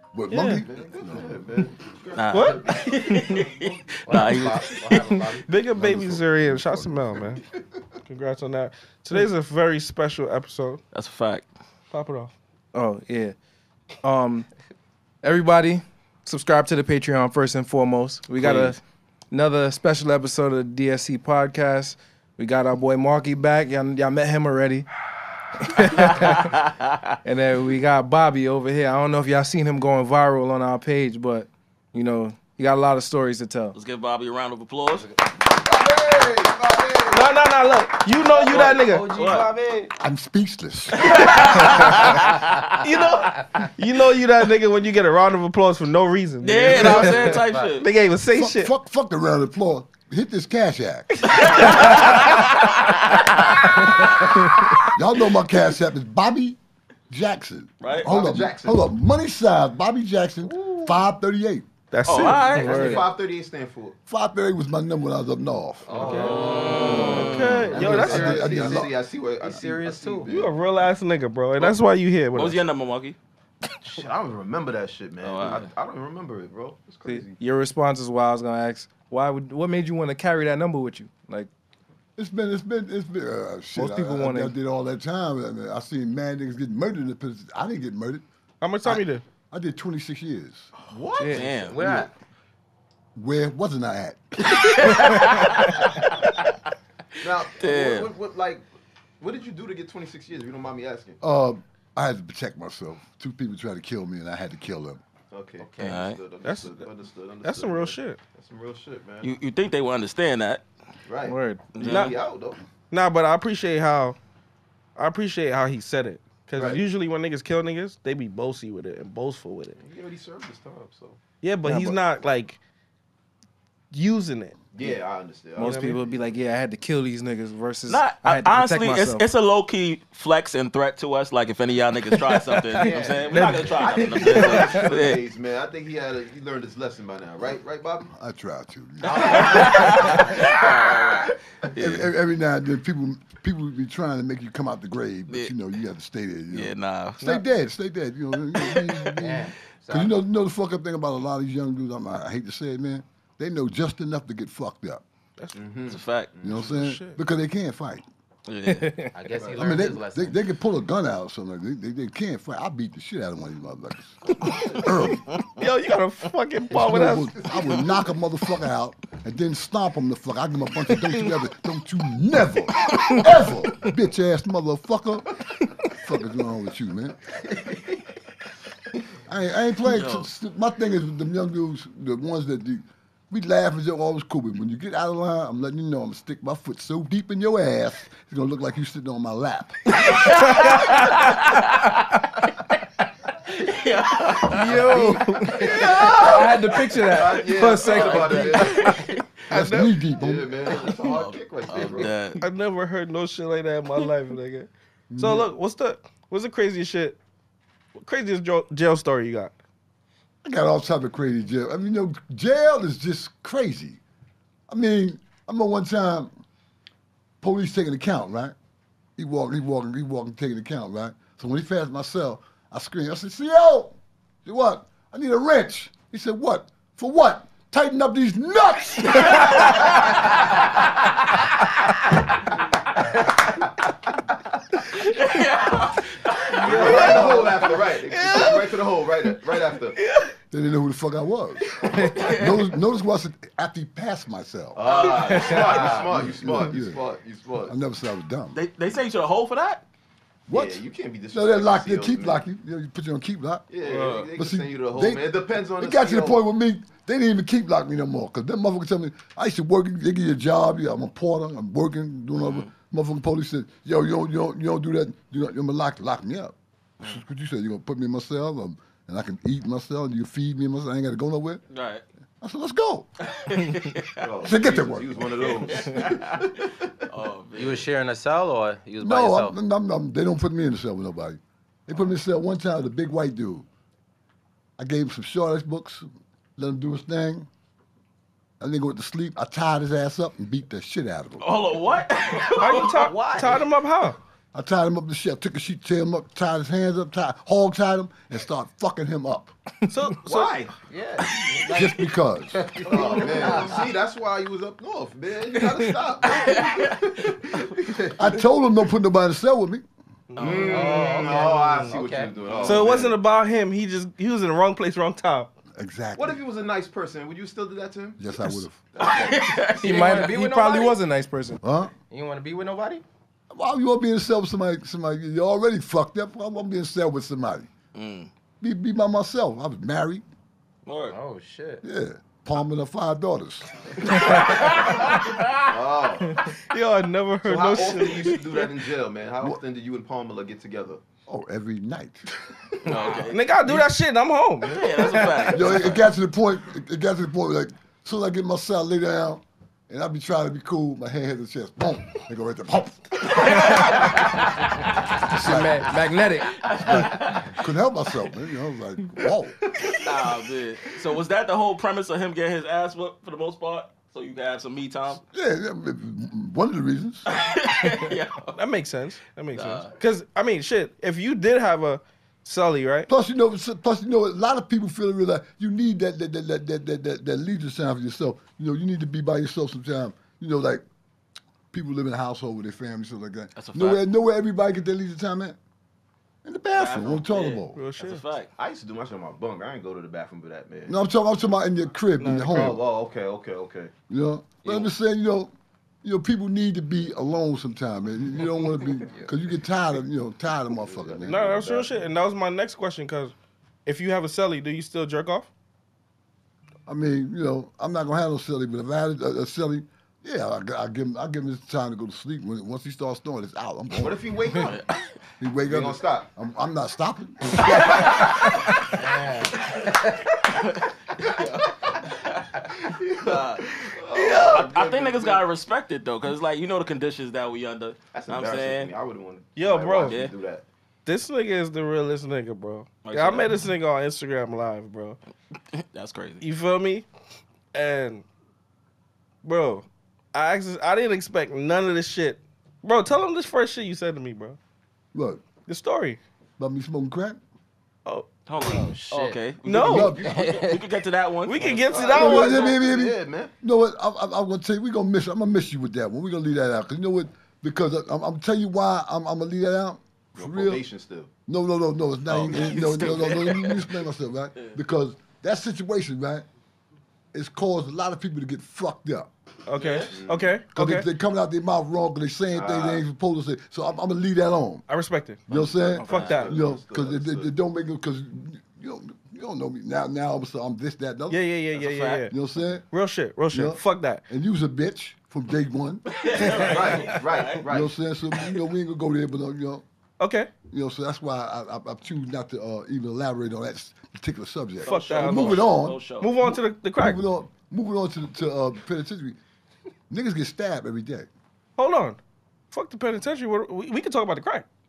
With Yeah. monkey? Nah. What? Nah, he was- was. Bigger baby Zuri and shouts to Mel, man. Congrats on that. Today's a very special episode. That's a fact. Pop it off. Oh yeah. Um, everybody, subscribe to the Patreon first and foremost. We got a, Please. another special episode of the DSC podcast. We got our boy Marky back. Y'all, y'all met him already. and then we got Bobby over here. I don't know if y'all seen him going viral on our page, but you know he got a lot of stories to tell. Let's give Bobby a round of applause. No, no, no, look. You know you that nigga. I'm speechless. You know you know you that nigga when you get a round of applause for no reason. nigga. Yeah, you know what I'm saying? Type shit. They can't even say fuck, shit. fuck, fuck the round of applause. Hit this cash app. Y'all know my cash app is Bobby Jackson. Right, Hold Bobby up. Jackson. Hold up. Money size. Bobby Jackson. Five thirty eight. That's Oh, it. all right. That's what 538 stand for. Five thirty eight was my number when I was up north. Okay. Yo, I that's see- serious. I see- I He's see- I see what I see- serious I see, too. man. you a real ass nigga, bro. And that's why you here with What was us. your number, Monkey? Shit, I don't even remember that shit, man. Oh, wow. I, I don't even remember it, bro. It's crazy. Your response is why I was gonna ask. Why would what made you want to carry that number with you? Like It's been, it's been, it's been. Uh, shit, Most people I, I, wanna- I did all that time. I, mean, I seen mad niggas get murdered. In the prison. I didn't get murdered. How much time you did? I did 26 years. What? Yeah. Damn. Where at? Where wasn't I at? Now, Damn. what, what, what, like, what did you do to get 26 years? If you don't mind me asking. Uh, I had to protect myself. Two people tried to kill me, and I had to kill them. Okay. All Okay. right. Understood, understood, That's- understood, understood, That's some real man. shit. That's some real shit, man. You you think they would understand that? right. word. You Nah. be out, though. Nah, but I appreciate how I appreciate how he said it. Cause Right. usually when niggas kill niggas, they be boasty with it and boastful with it. He already served his time, so. Yeah, but Yeah, he's but- not like using it. Yeah, I understand. Most I people would be like, "Yeah, I had to kill these niggas." Versus, Not I had to protect honestly, it's myself. it's a low key flex and threat to us. Like if any of y'all niggas try something, you know what I'm saying? We're not gonna I try think nothing. he I'm learned saying? his Yeah. ways, man. I think he had a, he learned his lesson by now, right? Right, Bobby? I tried to. Yeah. every, every- every now and then, people people would be trying to make you come out the grave, but Yeah. you know you have to stay there. You know? Yeah, nah. Stay dead. Stay dead. You know. you know, you know, you know. Cause you know, you know the fuck up thing about a lot of these young dudes. I'm, I hate to say it, man. They know just enough to get fucked up. It's a fact. You know what I'm saying? Because they can't fight. Yeah. I guess he learned I mean, they, his they, lesson. they can pull a gun out or something. Like they, they, they can't fight. I beat the shit out of one of these motherfuckers. Early. Yo, you got a fucking ball with I us. would, I would knock a motherfucker out and then stomp him the fuck. I give him a bunch of don't you ever, don't you never, ever, bitch ass motherfucker. fuck is going on with you, man? I ain't, I ain't playing. Yo. s- s- My thing is with them young dudes, the ones that do, we laugh and joke, always cool. But when you get out of line, I'm letting you know I'm gonna stick my foot so deep in your ass, it's gonna look like you sitting on my lap. Yo, I had to picture that Yeah, for I a second. thought about it, man. That's knee deep, Yeah, homie. man. That's a hard kick right there, I'm bro. dead. I never heard no shit like that in my life, nigga. So look, what's the what's the craziest shit? What craziest jo- jail story you got? I got all type of crazy jail. I mean, you know, jail is just crazy. I mean, I remember one time, police taking the count, right? He walking, he walking, he walking, taking the count, right? So when he fast my cell, I screamed. I said, "CO, he said, what? I need a wrench." He said, "What? For what? Tighten up these nuts." Yeah, right in the hole after, right? It- it- Right to the hole, right, right after. they didn't know who the fuck I was. notice, notice what I said after he passed my cell. Ah, you smart, you smart, you Yeah. smart, you smart, you I smart. never said I was dumb. They they sent you to the hole for that? what? Yeah, you can't be E disrespectful. no, they lock, they keep lock you. You know, you put you on keep lock. Uh, Yeah, they, But they can see, send you to the hole, they- man. It depends on It the got to the CO. point with me, they didn't even keep lock me no more. Cause them motherfucker tell me, I used to work, they give you a job, you, I'm a porter, I'm working, doing all the motherfucking police said, yo, you don't, you don't, you don't do that, you don't, you're gonna lock, lock me up. That's What you said, you gonna put me in my cell, um, and I can eat myself, you feed me myself, I ain't gotta go nowhere. Right. I said, let's go. Oh, So get to he was- work. He was one of those. Oh man. you was sharing a cell or you was by No, yourself? I'm, I'm, I'm, they don't put me in the cell with nobody. They put me in the cell one time with a big white dude. I gave him some shortest books, let him do his thing. That nigga went to sleep. I tied his ass up and beat the shit out of him. Hold on, what? Why you tie, Why? tied him up how? I tied him up to shit. I took a sheet, tied him up, tied his hands up, tied, hog tied him, and started fucking him up. So, so Why? Yeah. Just because. Oh man, see that's why you was up north, man. You gotta stop. Mm, I told him don't put nobody in the cell with me. oh, I see what Okay. you was doing. Oh, so it man. wasn't about him. He just he was in the wrong place, wrong time. Exactly. What if he was a nice person? Would you still do that to him? Yes, I would have. He You might. wanna be He with probably nobody? was a nice person. Huh? You want to be with nobody? Why you want to be in a cell with somebody? Somebody you already fucked up. I want to be in a cell with somebody. Mm. Be, be by myself. I was married. Lord. Oh shit. Yeah, palming her five daughters. Oh. Yo, I never heard So how no often do you shit. used to do that in jail, man? How often did you and Palmer get together? Oh, every night. Okay. Nigga, I do that shit and I'm home. Yeah, that's a fact. Yo, it, it got to the point. It, it got to the point where, like, soon as I get my cell, I lay down, and I be trying to be cool. My hand hits the chest. Boom. They go right there. Boom. Shit, ma- magnetic. Couldn't help myself, man. You know, I was like, whoa. Nah, man. So was that the whole premise of him getting his ass whooped for the most part? So you can have some me time? Yeah, yeah, m- one of the reasons. yeah. That makes sense. That makes sense. Because I mean, shit. If you did have a Sully, right? Plus, you know, plus you know, a lot of people feel and realize you need that that that that that that, that, that leisure time for yourself. You know, you need to be by yourself sometimes. You know, like people live in a household with their family, stuff like that. That's a nowhere, fact. nowhere everybody get their leisure time at. In the bathroom, what I'm talking Yeah. about. Real That's a shit. fact. I used to do my shit on my bunk. I ain't go to the bathroom for that, man. No, I'm talking, I'm talking about in your crib, in your Oh, home. oh, okay, okay, okay. You know, but I'm just saying, you know, you know, people need to be alone sometimes, man. You- You don't want to be because you get tired of, you know, tired of motherfuckers, man. No, that's real shit. And that was my next question. Because if you have a Sully, do you still jerk off? I mean, you know, I'm not gonna have no silly, but if I had a, a silly, yeah, I, I give him, I give him his time to go to sleep. When once he starts snoring, it's out. I'm What going. if he wake up? He wake You up. gonna and- stop? I'm, I'm not stopping. uh, I think niggas gotta respect it though, cause like you know the conditions that we under. That's Know what I'm embarrassing saying. to me. I wouldn't want to. Yo, bro. Yeah. do that. This nigga is the realest nigga, bro. Like Yeah, I so. met this nigga on Instagram Live, bro. That's crazy. You feel me? And bro, I actually, I didn't expect none of this shit. Bro, tell him this first shit you said to me, bro. Look, The story. about me smoking crack. Oh Hold on. shit. Okay. We Oh. no, Look, can- we can get to that one. we can get to that I one. want yeah, yeah, yeah, yeah. Yeah, man. You know what? I, I, I'm gonna tell you, we gonna miss. I'm gonna miss you with that one. We are gonna leave that out. Cause you know what? Because I, I'm, I'm telling you why I'm, I'm gonna leave that out. For Your real. probation still. No, no, no, no. It's not. Oh, even, man, no, you no, no, no. stupid. Let me explain myself, right? Because that situation, right, it's caused a lot of people to get fucked up. Okay, okay, Because okay. Ah. they, they coming out their mouth wrong because they saying things they ain't supposed to say. So I'm, I'm gonna leave that on. I respect it. You know what I'm saying? Fuck that. You know, Understood, because it, it, understood. it don't make because you don't you don't know me now. Now I'm so I'm this that and the other. Yeah, yeah, yeah, yeah, a yeah, fact. You yeah. know what I'm saying? Real shit, real shit. Yeah. Fuck that. And you was a bitch from day one. You right, right, right. know what I'm saying? So you know we ain't gonna go there, but uh, you know. Okay. You know, so that's why I, I, I choose not to uh, even elaborate on that s- particular subject. Fuck So that. Oh, Moving on, No show. Move on to the, the crack. moving on, moving on to to uh, penitentiary. Niggas get stabbed every day. Hold on. Fuck the penitentiary. What- We, we can talk about the crack.